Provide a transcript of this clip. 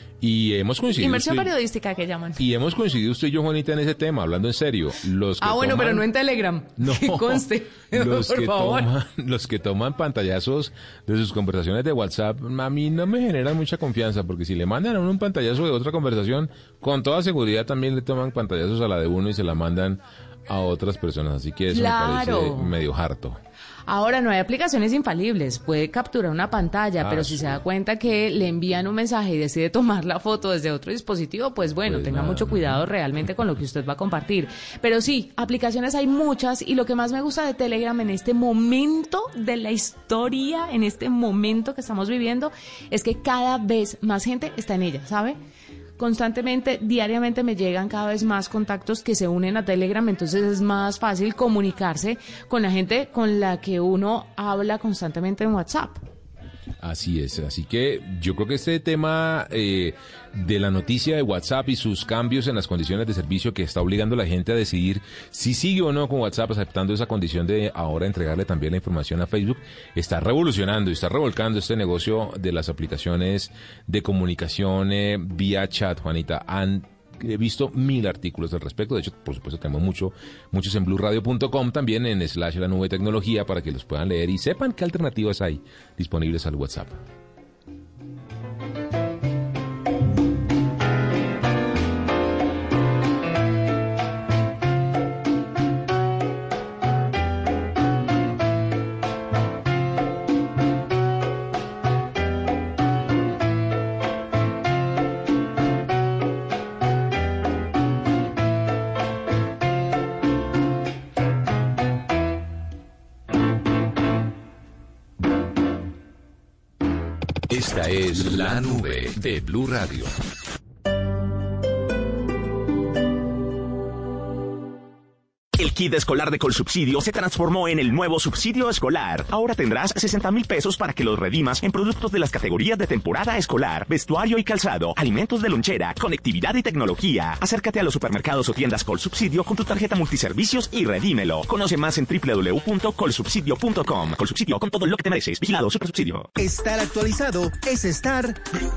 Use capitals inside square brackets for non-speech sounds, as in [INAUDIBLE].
Y hemos coincidido. Inversión usted- periodística que llaman. Y hemos coincidido usted y yo, Juanita, en ese tema, hablando en serio. Los que Ah, bueno, toman- pero no en Telegram. [LAUGHS] No, Que conste. [LAUGHS] [LAUGHS] los, por que favor. toman, los que toman pantallazos de sus conversaciones de WhatsApp, a mí no me generan mucha confianza, porque si le mandan a uno un pantallazo de otra conversación, con toda seguridad también le toman pantallazos a la de uno y se la mandan a otras personas. Así que eso me parece medio harto. Ahora no hay aplicaciones infalibles, puede capturar una pantalla, Ah, pero si sí. se da cuenta que le envían un mensaje y decide tomar la foto desde otro dispositivo, pues bueno, Pues tenga nada. mucho cuidado realmente con lo que usted va a compartir. Pero sí, aplicaciones hay muchas y lo que más me gusta de Telegram en este momento de la historia, en este momento que estamos viviendo, es que cada vez más gente está en ella, ¿sabe? Constantemente, diariamente me llegan cada vez más contactos que se unen a Telegram, entonces es más fácil comunicarse con la gente con la que uno habla constantemente en WhatsApp. Así es, así que yo creo que este tema eh, de la noticia de WhatsApp y sus cambios en las condiciones de servicio que está obligando a la gente a decidir si sigue o no con WhatsApp, aceptando esa condición de ahora entregarle también la información a Facebook, está revolucionando y está revolcando este negocio de las aplicaciones de comunicación eh, vía chat, Juanita. He visto mil artículos al respecto. De hecho, por supuesto, tenemos mucho, muchos en blueradio.com, también en slash la nube tecnología, para que los puedan leer y sepan qué alternativas hay disponibles al WhatsApp. De Blue Radio. El kit escolar de Colsubsidio se transformó en el nuevo subsidio escolar. Ahora tendrás 60 mil pesos para que los redimas en productos de las categorías de temporada escolar, vestuario y calzado, alimentos de lonchera, conectividad y tecnología. Acércate a los supermercados o tiendas Colsubsidio con tu tarjeta multiservicios y redímelo. Conoce más en www.colsubsidio.com. Colsubsidio con todo lo que te mereces. Vigilado Supersubsidio. Estar actualizado es estar...